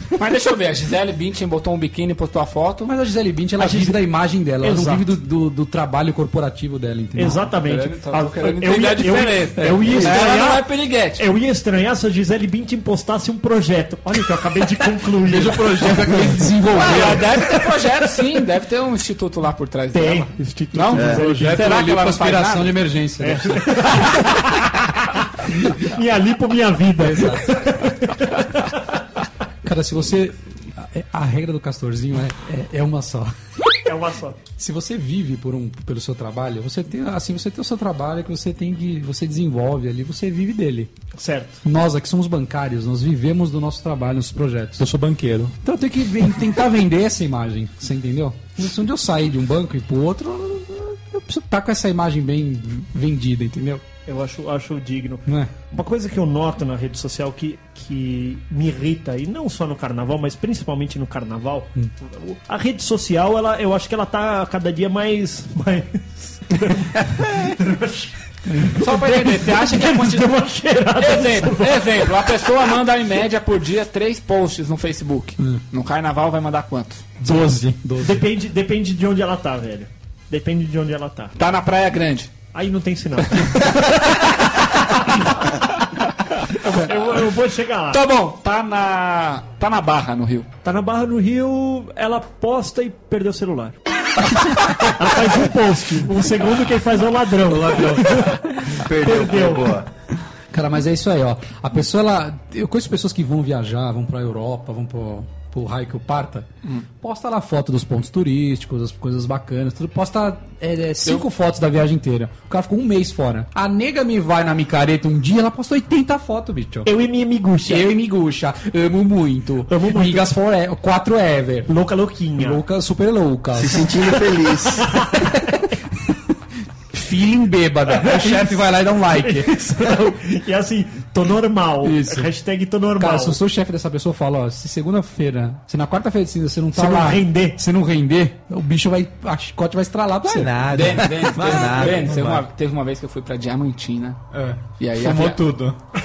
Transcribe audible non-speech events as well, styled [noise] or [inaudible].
[laughs] Mas deixa eu ver, a Gisele Bündchen botou um biquíni e postou a foto. Mas a Gisele Bündchen, ela A vive Gise- da imagem dela, ela Exato. não vive do, do- do trabalho corporativo dela, entendeu? [laughs] Exatamente. tá Querendo- tava Ah, querendo eu, entender ia, a diferença. eu, eu ia Ela não é estranhar. periguete. Eu ia estranhar se a Gisele Bündchen postasse um projeto. Olha o que eu acabei de concluir. projeto que ele Ah, desenvolveu. ela deve ter projeto, sim. Deve ter um instituto lá por trás Tem. dela. Instituto Não? é, Gisele Bündchen. Será que ela não faz Conspiração de nada? É. emergência. né? Minha lipo, minha vida. Cara, se você. A, a regra do Castorzinho é- é, é uma só. É uma só. se você vive por um, pelo seu trabalho, você tem assim, você tem o seu trabalho que você tem que você desenvolve ali, você vive dele. Certo. Nós aqui somos bancários, nós vivemos do nosso trabalho, nos projetos. Eu sou banqueiro. Então eu tenho que ven- tentar vender essa imagem, você entendeu? Se um dia eu sair de um banco e pro outro, eu precisa estar com essa imagem bem vendida, entendeu? Eu acho, acho digno. Não é? Uma coisa que eu noto na rede social que, que me irrita, e não só no carnaval, mas principalmente no carnaval, a rede social, ela, eu acho que ela tá a cada dia mais. [laughs] mais... Só pra entender, você acha que [laughs] a Deu quantidade. uma cheirada. Exemplo, exemplo, a pessoa manda em média por dia três posts no Facebook. No carnaval vai mandar quantos? 12. Depende, depende de onde ela tá, velho. Depende de onde ela tá. Tá na Praia Grande. Aí não tem sinal. eu, vou- eu vou chegar lá. Tá bom, tá na. tá na Barra no Rio. Tá na Barra no Rio, ela posta e perdeu o celular. ela faz um post. O segundo quem faz é o ladrão. [laughs] Perdeu, Perdeu. perdeu. Boa. Cara, mas é isso aí, ó. A pessoa, ela. Eu conheço pessoas que vão viajar, vão pra Europa, vão pro, pro raio que eu parta. Posta lá foto dos pontos turísticos, as coisas bacanas, tudo. Posta é, é, cinco fotos da viagem inteira. O cara ficou um mês fora. A nega me vai na micareta um dia, ela postou 80 fotos, bicho. Eu e minha miguxa. Eu e Miguxa, amo muito. Ah. Amo muito. Migas forever, quatro ever. Louca louquinha. Louca, super louca. Se sentindo feliz. Feeling [laughs] bêbada. o chefe vai lá e dá um like. [laughs] e assim, tô normal. Isso. Hashtag tô normal. Cara, se eu sou o chefe dessa pessoa, eu falo, ó, se segunda-feira, se na quarta-feira de cinza você não tá Se não lá, render. se não render, o bicho vai, a chicote vai estralar pra você. é Nada. Denis, Denis, Vai nada, Denis, não teve, vai. uma, teve uma vez que eu fui pra Diamantina. E aí É, Fumou havia- tudo.